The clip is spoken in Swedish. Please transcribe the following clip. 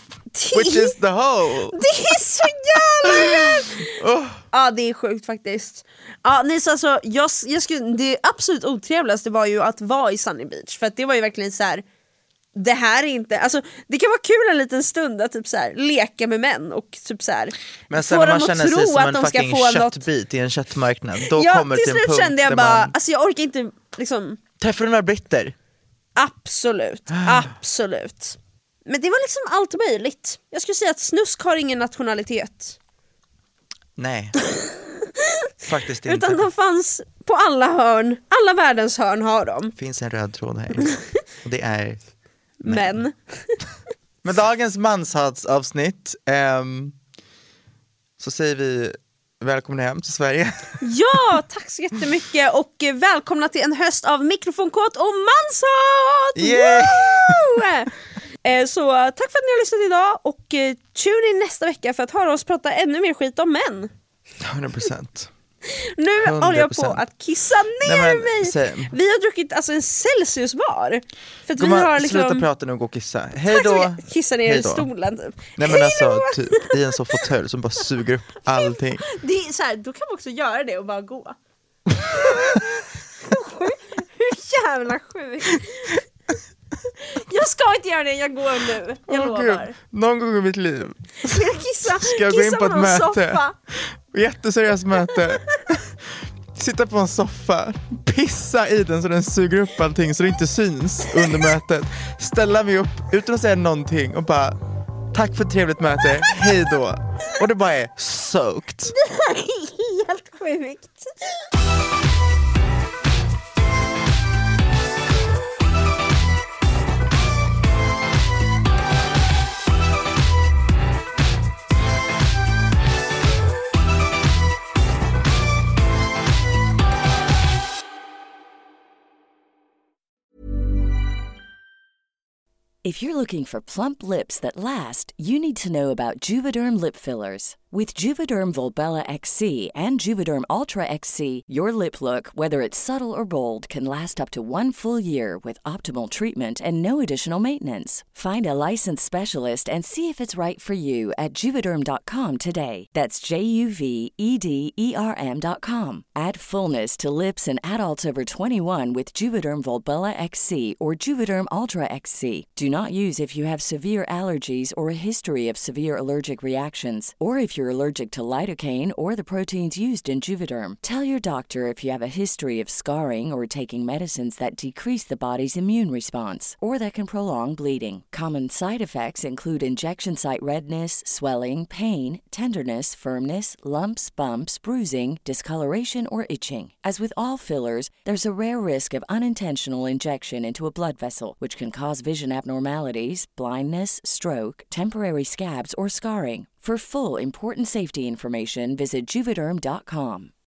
which is the hole. Det är så jävla rätt! Ja det är sjukt faktiskt. Ja, nej, så alltså, jag, jag skulle, det absolut otrevligaste var ju att vara i Sunny Beach för att det var ju verkligen så här. Det här är inte, alltså det kan vara kul en liten stund att typ så här, leka med män och typ så här, Men sen få när man dem att känner sig tro som att en de ska fucking få något. köttbit i en köttmarknad, då Ja, kommer till till en punkt slut kände jag där bara, man alltså jag orkar inte liksom träffar du några britter. Absolut, absolut. Men det var liksom allt möjligt. Jag skulle säga att snusk har ingen nationalitet. Nej, faktiskt inte. Utan de fanns på alla hörn, alla världens hörn har de. finns en röd tråd här. Och det är... Men, Med dagens manshatsavsnitt ehm, så säger vi välkomna hem till Sverige. ja, tack så jättemycket och eh, välkomna till en höst av mikrofonkåt och manshat! Yay! Woo! Eh, Så eh, tack för att ni har lyssnat idag och eh, tune in nästa vecka för att höra oss prata ännu mer skit om män. 100 procent. Nu håller jag på 100%. att kissa ner Nej, men, mig! same. Vi har druckit alltså en Celsius var. För att vi har Gumman, liksom... sluta prata nu och gå och kissa. Hej Tack så då! mycket. Kissa ner Hej i då. stolen typ. Nej men Hej alltså, då! typ, i en sån fåtölj som bara suger upp allting. Det är så här, då kan man också göra det och bara gå. Hur jävla sjukt? Jag ska inte göra det, jag går nu. Jag Åh, gud. lovar. Någon gång i mitt liv. Vill jag kissa, Ska jag gå in kissa på ett någon möte? soffa? Jätteseriöst möte. Sitta på en soffa, pissa i den så den suger upp allting så det inte syns under mötet. Ställa mig upp utan att säga någonting och bara tack för ett trevligt möte, hej då. Och det bara är soaked. Det är helt sjukt. If you're looking for plump lips that last, you need to know about Juvederm lip fillers. With Juvederm Volbella XC and Juvederm Ultra XC, your lip look, whether it's subtle or bold, can last up to one full year with optimal treatment and no additional maintenance. Find a licensed specialist and see if it's right for you at juvederm.com today. That's J U V E D E R M.com. Add fullness to lips in adults over 21 with Juvederm Volbella XC or Juvederm Ultra XC. Do not use if you have severe allergies or a history of severe allergic reactions, or if you're allergic to lidocaine or the proteins used in Juvederm. Tell your doctor if you have a history of scarring or taking medicines that decrease the body's immune response or that can prolong bleeding. Common side effects include injection site redness, swelling, pain, tenderness, firmness, lumps, bumps, bruising, discoloration, or itching. As with all fillers, there's a rare risk of unintentional injection into a blood vessel, which can cause vision abnormalities, blindness, stroke, temporary scabs, or scarring. For full important safety information, visit juvederm.com.